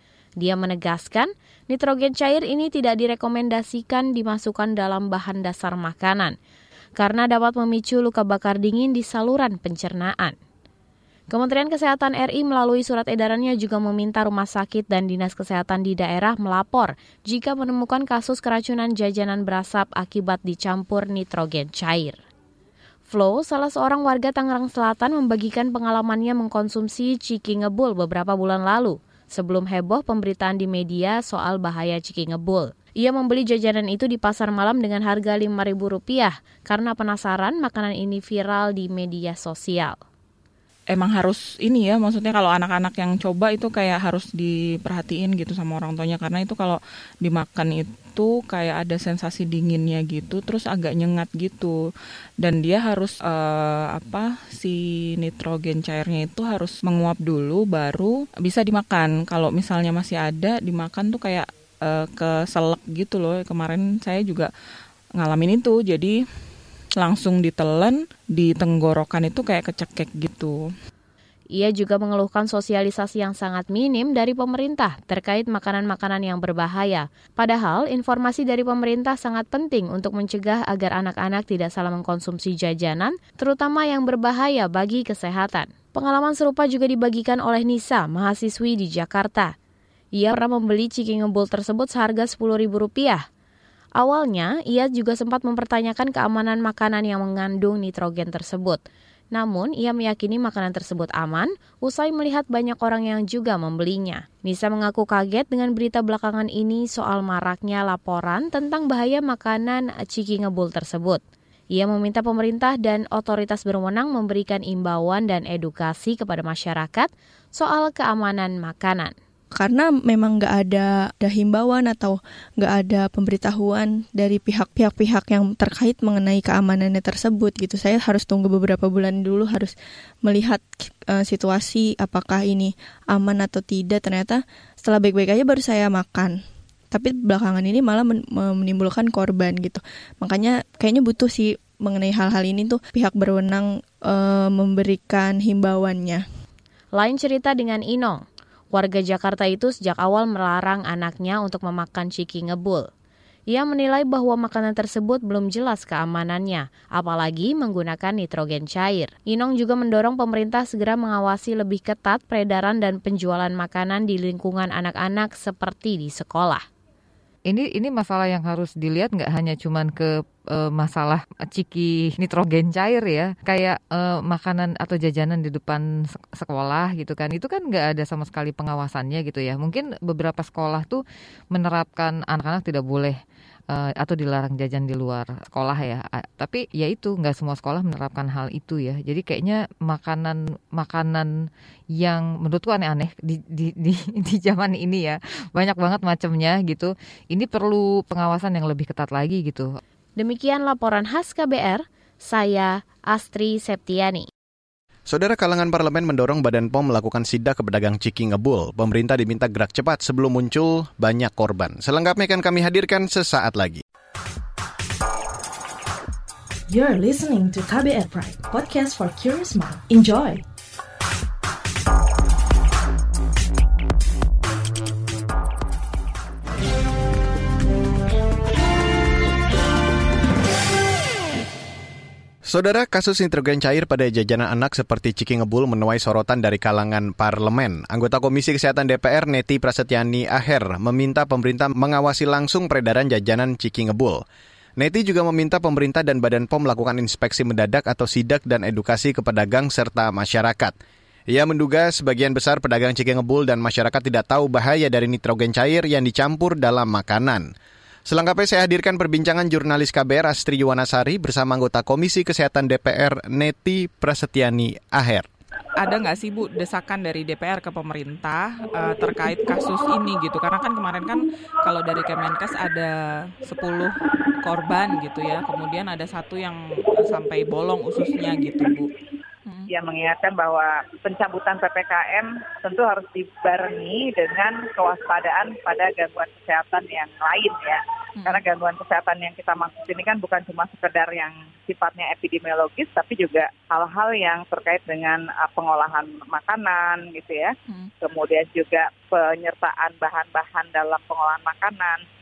Dia menegaskan, nitrogen cair ini tidak direkomendasikan dimasukkan dalam bahan dasar makanan, karena dapat memicu luka bakar dingin di saluran pencernaan. Kementerian Kesehatan RI melalui surat edarannya juga meminta rumah sakit dan dinas kesehatan di daerah melapor jika menemukan kasus keracunan jajanan berasap akibat dicampur nitrogen cair. Flo, salah seorang warga Tangerang Selatan membagikan pengalamannya mengkonsumsi ciki ngebul beberapa bulan lalu sebelum heboh pemberitaan di media soal bahaya ciki ngebul. Ia membeli jajanan itu di pasar malam dengan harga Rp5.000 karena penasaran makanan ini viral di media sosial. Emang harus ini ya, maksudnya kalau anak-anak yang coba itu kayak harus diperhatiin gitu sama orang tuanya karena itu kalau dimakan itu kayak ada sensasi dinginnya gitu, terus agak nyengat gitu, dan dia harus uh, apa si nitrogen cairnya itu harus menguap dulu baru bisa dimakan. Kalau misalnya masih ada dimakan tuh kayak uh, keselak gitu loh. Kemarin saya juga ngalamin itu. Jadi langsung ditelan di tenggorokan itu kayak kecekek gitu. Ia juga mengeluhkan sosialisasi yang sangat minim dari pemerintah terkait makanan-makanan yang berbahaya. Padahal informasi dari pemerintah sangat penting untuk mencegah agar anak-anak tidak salah mengkonsumsi jajanan, terutama yang berbahaya bagi kesehatan. Pengalaman serupa juga dibagikan oleh Nisa, mahasiswi di Jakarta. Ia pernah membeli ciki ngebul tersebut seharga Rp10.000. Awalnya, ia juga sempat mempertanyakan keamanan makanan yang mengandung nitrogen tersebut. Namun, ia meyakini makanan tersebut aman usai melihat banyak orang yang juga membelinya. Nisa mengaku kaget dengan berita belakangan ini soal maraknya laporan tentang bahaya makanan ciki ngebul tersebut. Ia meminta pemerintah dan otoritas berwenang memberikan imbauan dan edukasi kepada masyarakat soal keamanan makanan karena memang nggak ada, ada himbauan atau nggak ada pemberitahuan dari pihak-pihak-pihak yang terkait mengenai keamanannya tersebut gitu. Saya harus tunggu beberapa bulan dulu harus melihat uh, situasi apakah ini aman atau tidak. Ternyata setelah baik-baik aja baru saya makan. Tapi belakangan ini malah men menimbulkan korban gitu. Makanya kayaknya butuh sih mengenai hal-hal ini tuh pihak berwenang uh, memberikan himbauannya. Lain cerita dengan Inong. Warga Jakarta itu sejak awal melarang anaknya untuk memakan ciki ngebul. Ia menilai bahwa makanan tersebut belum jelas keamanannya, apalagi menggunakan nitrogen cair. Inong juga mendorong pemerintah segera mengawasi lebih ketat peredaran dan penjualan makanan di lingkungan anak-anak seperti di sekolah ini ini masalah yang harus dilihat nggak hanya cuman ke e, masalah ciki nitrogen cair ya kayak e, makanan atau jajanan di depan sekolah gitu kan itu kan nggak ada sama sekali pengawasannya gitu ya mungkin beberapa sekolah tuh menerapkan anak-anak tidak boleh uh, atau dilarang jajan di luar sekolah ya. Tapi ya itu nggak semua sekolah menerapkan hal itu ya. Jadi kayaknya makanan makanan yang menurutku aneh-aneh di, di di di zaman ini ya banyak banget macamnya gitu. Ini perlu pengawasan yang lebih ketat lagi gitu. Demikian laporan khas KBR. Saya Astri Septiani. Saudara kalangan parlemen mendorong Badan POM melakukan sidak ke pedagang ciki ngebul. Pemerintah diminta gerak cepat sebelum muncul banyak korban. Selengkapnya akan kami hadirkan sesaat lagi. You're listening to KBR Pride, podcast for curious mind. Enjoy! Saudara, kasus nitrogen cair pada jajanan anak seperti ciki ngebul menuai sorotan dari kalangan parlemen. Anggota Komisi Kesehatan DPR Neti Prasetyani Aher meminta pemerintah mengawasi langsung peredaran jajanan ciki ngebul. Neti juga meminta pemerintah dan Badan POM melakukan inspeksi mendadak atau sidak dan edukasi ke pedagang serta masyarakat. Ia menduga sebagian besar pedagang ciki ngebul dan masyarakat tidak tahu bahaya dari nitrogen cair yang dicampur dalam makanan. Selengkapnya saya hadirkan perbincangan jurnalis KBR Astri Yuwanasari bersama anggota Komisi Kesehatan DPR Neti Prasetyani Aher. Ada nggak sih Bu desakan dari DPR ke pemerintah uh, terkait kasus ini gitu? Karena kan kemarin kan kalau dari Kemenkes ada 10 korban gitu ya, kemudian ada satu yang sampai bolong ususnya gitu Bu yang mengingatkan bahwa pencabutan PPKM tentu harus dibarengi dengan kewaspadaan pada gangguan kesehatan yang lain ya. Hmm. Karena gangguan kesehatan yang kita maksud ini kan bukan cuma sekedar yang sifatnya epidemiologis, tapi juga hal-hal yang terkait dengan uh, pengolahan makanan gitu ya. Hmm. Kemudian juga penyertaan bahan-bahan dalam pengolahan makanan